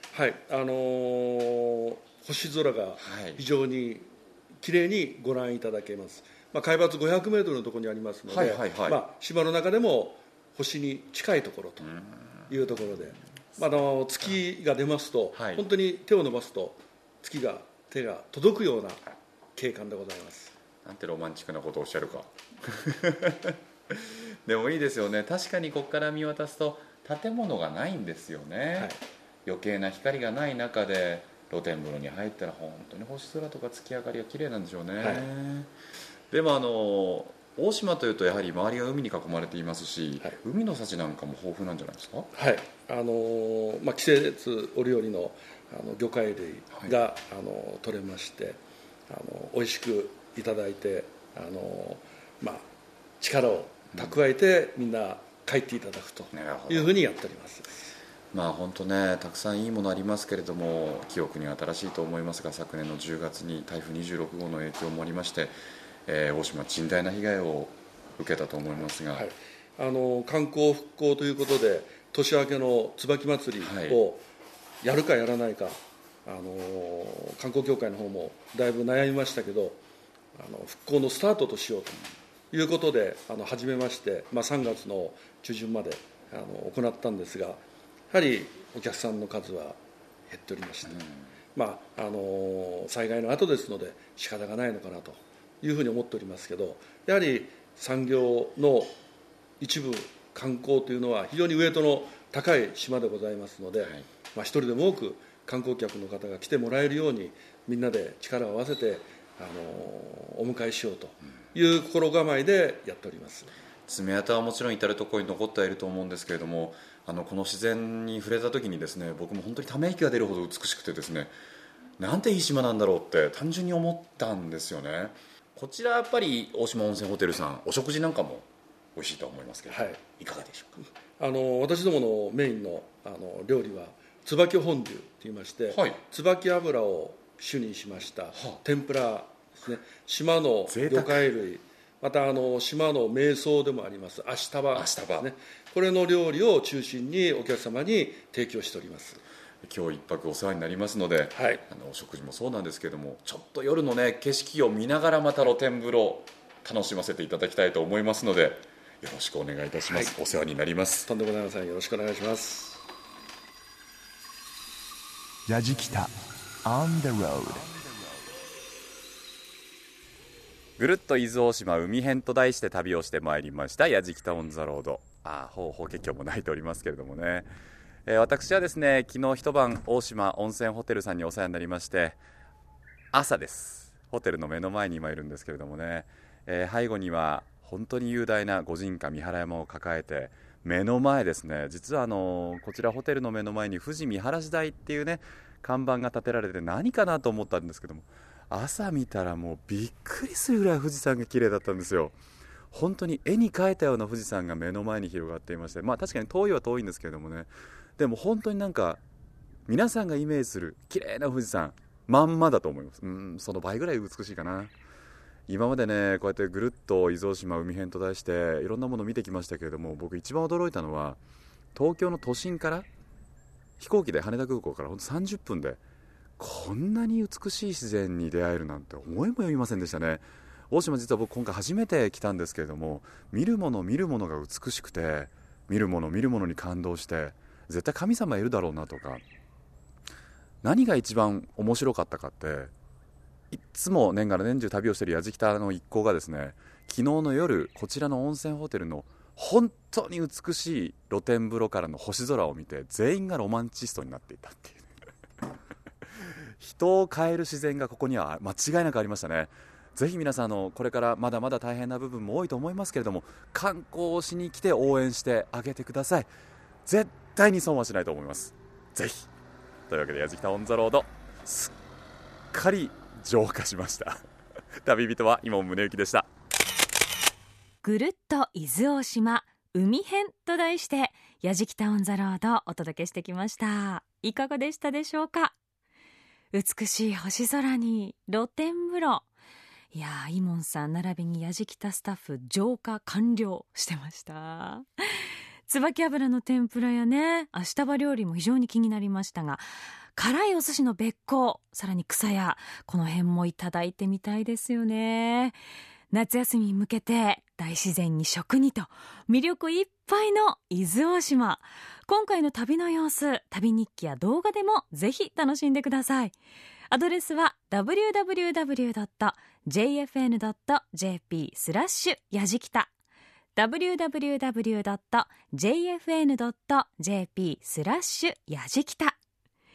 はいあのー星空がはい。非常に綺麗にご覧いただけます、まあ、海抜500メートルのところにありますので、はいはいはい。まあ、島の中でも星に近いところというところで、まあ、あの月が出ますと、はい。本当に手を伸ばすと月が手が届くような景観でございます。なんてロマンチックなことをおっしゃるか でもいいですよね。確かにここから見渡すと建物がないんですよね、余計な光がない中で露天風呂に入ったら本当に星空とか月明かりが綺麗なんでしょうね、はい。でもあの大島というとやはり周りが海に囲まれていますし、海の幸なんかも豊富なんじゃないですか？はい。あのーまあ、季節折々のあの魚介類が、あの取れましてあの美味しくいただいてあの、まあ、力を蓄えて、みんな帰っていただくというふうにやっております。まあ本当ねたくさんいいものありますけれども記憶に新しいと思いますが昨年の10月に台風26号の影響もありまして、えー大島甚大な被害を受けたと思いますが、あの観光復興ということで年明けの椿祭りをやるかやらないか、あの観光協会の方もだいぶ悩みましたけどあの復興のスタートとしようということであの始めまして、まあ、3月の中旬まであの行ったんですがやはりお客さんの数は減っておりまして、まあ、あの災害の後ですので仕方がないのかなというふうに思っておりますけどやはり産業の一部観光というのは非常にウエイトの高い島でございますので、まあ、一人でも多く観光客の方が来てもらえるようにみんなで力を合わせてあのお迎えしようという心構えでやっております。爪痕はもちろん至る所に残ってはいると思うんですけれどもあのこの自然に触れた時にですね僕も本当にため息が出るほど美しくてですねなんていい島なんだろうって単純に思ったんですよね。こちらやっぱり大島温泉ホテルさんお食事なんかも美味しいと思いますけど、はい、いかがでしょうか？あの私どものメインのあの料理は椿本流といいまして、はい。椿油を主にしました。天ぷらですね。島の魚介類。またあの島の名草でもあります。アシタバアシタバね。これの料理を中心にお客様に提供しております。今日一泊お世話になりますので、はい。あのお食事もそうなんですけれどもちょっと夜のね景色を見ながらまた露天風呂楽しませていただきたいと思いますのでよろしくお願いいたします、お世話になります。とんでもございません。よろしくお願いします。ヤジキタ On the road. ぐるっと伊豆大島海編と題して旅をしてまいりました「やじきたオン・ザ・ロード」ああ、ほう法華経も泣いておりますけれどもね、えー私はですね昨日一晩大島温泉ホテルさんにお世話になりまして朝です。ホテルの目の前に今いるんですけれどもね、えー背後には本当に雄大な御神家三原山を抱えて目の前ですね。実はあのこちらホテルの目の前に富士見晴らし台っていうね看板が立てられて何かなと思ったんですけども朝見たらもうびっくりするぐらい富士山が綺麗だったんですよ。本当に絵に描いたような富士山が目の前に広がっていましてまあ確かに遠いは遠いんですけれどもね。でも本当になんか皆さんがイメージする綺麗な富士山まんまだと思います。うんその倍ぐらい美しいかな。今までねこうやってぐるっと伊豆大島海編と題していろんなものを見てきましたけれども僕一番驚いたのは東京の都心から飛行機で羽田空港からほんと30分でこんなに美しい自然に出会えるなんて思いもよりませんでしたね。大島実は僕今回初めて来たんですけれども見るもの見るものが美しくて見るもの見るものに感動して絶対神様いるだろうなとか何が一番面白かったかっていつも年がら年中旅をしているやじきたの一行がですね昨日の夜こちらの温泉ホテルの本当に美しい露天風呂からの星空を見て全員がロマンチストになっていたっていう。人を変える自然がここには間違いなくありましたね。ぜひ皆さんのこれからまだまだ大変な部分も多いと思いますけれども観光をしに来て応援してあげてください。絶対に損はしないと思います。ぜひ。というわけでやじきたオン・ザ・ロードすっかり浄化しました。旅人は今も宗行でした。ぐるっと伊豆大島海編と題してやじきたオンザロードお届けしてきました。いかがでしたでしょうか？美しい星空に露天風呂。いやーイモンさん並びにやじきたスタッフ浄化完了してました。椿油の天ぷらやね明日葉料理も非常に気になりましたが辛いお寿司の別行さらに草屋この辺もいただいてみたいですよね。夏休みに向けて大自然に食にと魅力いっぱいの伊豆大島。今回の旅の様子旅日記や動画でもぜひ楽しんでください。アドレスは www.jfn.jp スラッシュやじきた。www.jfn.jp スラッシュやじきた。